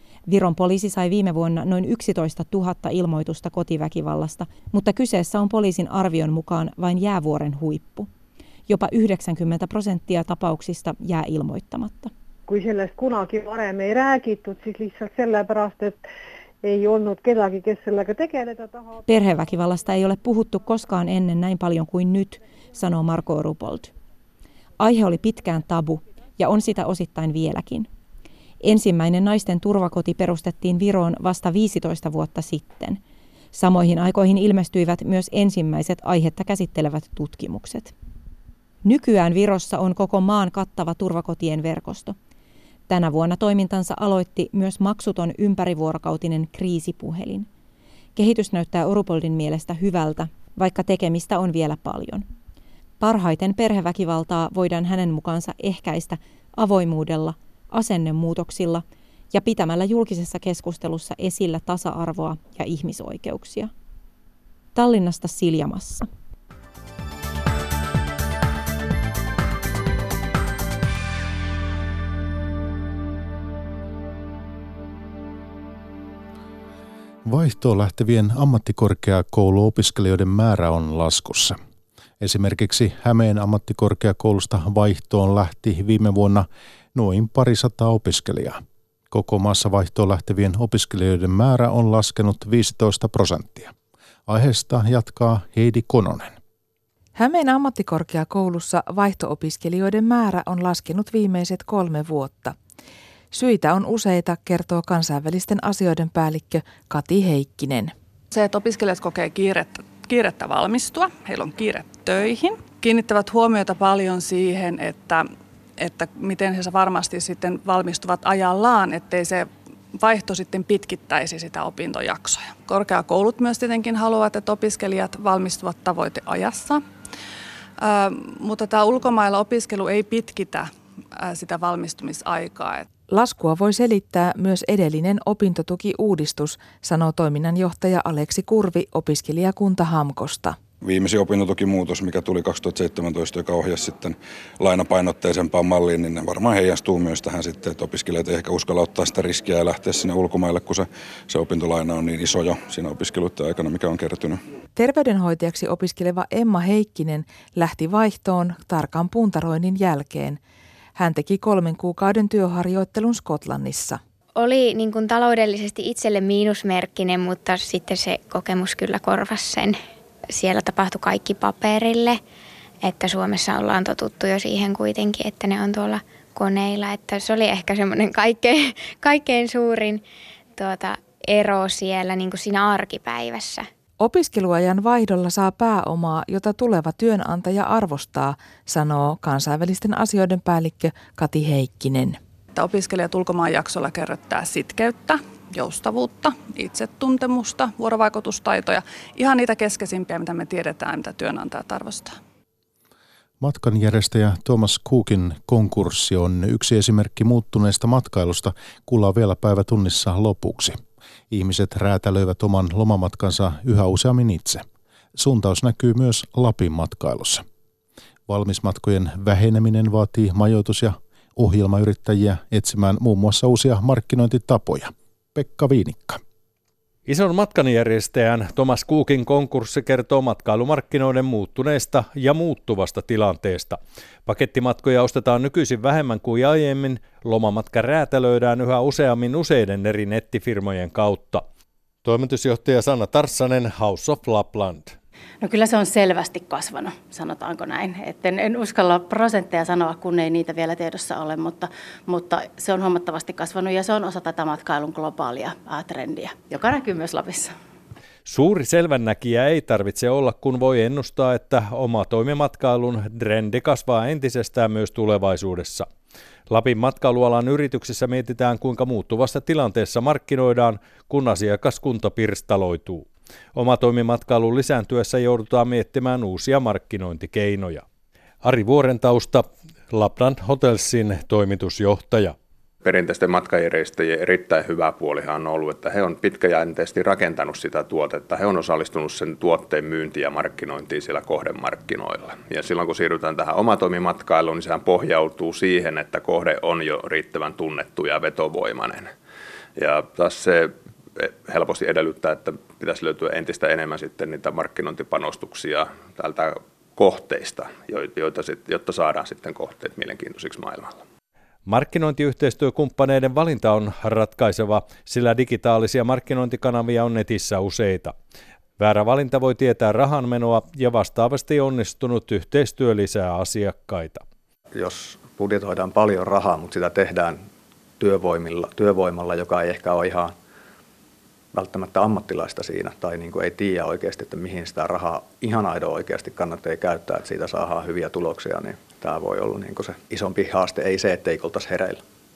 Viron poliisi sai viime vuonna noin 11 000 ilmoitusta kotiväkivallasta, mutta kyseessä on poliisin arvion mukaan vain jäävuoren huippu. Jopa 90 prosenttia tapauksista jää ilmoittamatta. Kui sellest kunagi varem ei räägitud, siis lihtsalt sellepärast, että ei ollut kedagi, kes sellega tegeleda tahab. Perheväkivallasta ei ole puhuttu koskaan ennen näin paljon kuin nyt, sanoo Marko Rupold. Aihe oli pitkään tabu ja on sitä osittain vieläkin. Ensimmäinen naisten turvakoti perustettiin Viroon vasta 15 vuotta sitten. Samoihin aikoihin ilmestyivät myös ensimmäiset aihetta käsittelevät tutkimukset. Nykyään Virossa on koko maan kattava turvakotien verkosto. Tänä vuonna toimintansa aloitti myös maksuton ympärivuorokautinen kriisipuhelin. Kehitys näyttää Orupoldin mielestä hyvältä, vaikka tekemistä on vielä paljon. Parhaiten perheväkivaltaa voidaan hänen mukaansa ehkäistä avoimuudella, asennemuutoksilla ja pitämällä julkisessa keskustelussa esillä tasa-arvoa ja ihmisoikeuksia. Tallinnasta Siljamassa. Vaihtoon lähtevien ammattikorkeakouluopiskelijoiden määrä on laskussa. Esimerkiksi Hämeen ammattikorkeakoulusta vaihtoon lähti viime vuonna noin parisataa opiskelijaa. Koko maassa vaihtoon lähtevien opiskelijoiden määrä on laskenut 15 prosenttia. Aiheesta jatkaa Heidi Kononen. Hämeen ammattikorkeakoulussa vaihtoopiskelijoiden määrä on laskenut viimeiset kolme vuotta. Syitä on useita, kertoo kansainvälisten asioiden päällikkö Kati Heikkinen. Se, että opiskelijat kokee kiirettä, kiirettä valmistua, heillä on kiire töihin, kiinnittävät huomiota paljon siihen, että, että miten he varmasti sitten valmistuvat ajallaan, ettei se vaihto sitten pitkittäisi sitä opintojaksoja. Korkeakoulut myös tietenkin haluavat, että opiskelijat valmistuvat tavoiteajassa, mutta tämä ulkomailla opiskelu ei pitkitä sitä valmistumisaikaa. Laskua voi selittää myös edellinen opintotukiuudistus, sanoo toiminnanjohtaja Aleksi Kurvi opiskelijakunta Hamkosta. Viimeisin opintotukimuutos, mikä tuli 2017, joka ohjasi sitten lainapainotteisempaan malliin, niin ne varmaan heijastuu myös tähän sitten, että opiskelijat ei ehkä uskalla ottaa sitä riskiä ja lähteä sinne ulkomaille, kun se, se opintolaina on niin iso jo siinä opiskeluiden aikana, mikä on kertynyt. Terveydenhoitajaksi opiskeleva Emma Heikkinen lähti vaihtoon tarkan puntaroinnin jälkeen – hän teki kolmen kuukauden työharjoittelun Skotlannissa. Oli niin kuin taloudellisesti itselle miinusmerkkinen, mutta sitten se kokemus kyllä korvasi sen. Siellä tapahtui kaikki paperille, että Suomessa ollaan totuttu jo siihen kuitenkin, että ne on tuolla koneilla. Että se oli ehkä semmoinen kaikkein, kaikkein suurin tuota, ero siellä niin kuin siinä arkipäivässä. Opiskeluajan vaihdolla saa pääomaa, jota tuleva työnantaja arvostaa, sanoo kansainvälisten asioiden päällikkö Kati Heikkinen. Opiskelijat ulkomaan jaksolla kerryttää sitkeyttä, joustavuutta, itsetuntemusta, vuorovaikutustaitoja, ihan niitä keskeisimpiä, mitä me tiedetään, mitä työnantajat arvostaa. Matkanjärjestäjä Thomas Cookin konkurssi on yksi esimerkki muuttuneesta matkailusta. Kuullaan vielä päivä tunnissa lopuksi. Ihmiset räätälöivät oman lomamatkansa yhä useammin itse. Suuntaus näkyy myös Lapin matkailussa. Valmismatkojen väheneminen vaatii majoitus- ja ohjelmayrittäjiä etsimään muun muassa uusia markkinointitapoja. Pekka Viinikka. Ison matkanjärjestäjän Thomas Cookin konkurssi kertoo matkailumarkkinoiden muuttuneesta ja muuttuvasta tilanteesta. Pakettimatkoja ostetaan nykyisin vähemmän kuin aiemmin, lomamatka räätälöidään yhä useammin useiden eri nettifirmojen kautta. Toimitusjohtaja Sanna Tarssanen, House of Lapland. No kyllä se on selvästi kasvanut, sanotaanko näin. Et en, en uskalla prosentteja sanoa, kun ei niitä vielä tiedossa ole, mutta, mutta se on huomattavasti kasvanut ja se on osa tätä matkailun globaalia trendiä, joka näkyy myös Lapissa. Suuri selvännäkijä ei tarvitse olla, kun voi ennustaa, että oma toimimatkailun trendi kasvaa entisestään myös tulevaisuudessa. Lapin matkailualan yrityksissä mietitään, kuinka muuttuvassa tilanteessa markkinoidaan, kun asiakaskunta pirstaloituu. Oma toimimatkailun lisääntyessä joudutaan miettimään uusia markkinointikeinoja. Ari Vuorentausta, Lapland Hotelsin toimitusjohtaja perinteisten matkajärjestäjien erittäin hyvä puolihan on ollut, että he on pitkäjänteisesti rakentanut sitä tuotetta. He on osallistunut sen tuotteen myyntiin ja markkinointiin siellä kohdemarkkinoilla. Ja silloin kun siirrytään tähän omatoimimatkailuun, niin sehän pohjautuu siihen, että kohde on jo riittävän tunnettu ja vetovoimainen. Ja taas se helposti edellyttää, että pitäisi löytyä entistä enemmän sitten niitä markkinointipanostuksia tältä kohteista, joita, jotta saadaan sitten kohteet mielenkiintoisiksi maailmalla. Markkinointiyhteistyökumppaneiden valinta on ratkaiseva, sillä digitaalisia markkinointikanavia on netissä useita. Väärä valinta voi tietää rahanmenoa ja vastaavasti onnistunut yhteistyö lisää asiakkaita. Jos budjetoidaan paljon rahaa, mutta sitä tehdään työvoimilla, työvoimalla, joka ei ehkä ole ihan välttämättä ammattilaista siinä tai niin kuin ei tiedä oikeasti, että mihin sitä rahaa ihan aidoa oikeasti kannattaa käyttää, että siitä saadaan hyviä tuloksia, niin tämä voi olla niin kuin se isompi haaste, ei se, ettei oltaisi hereillä.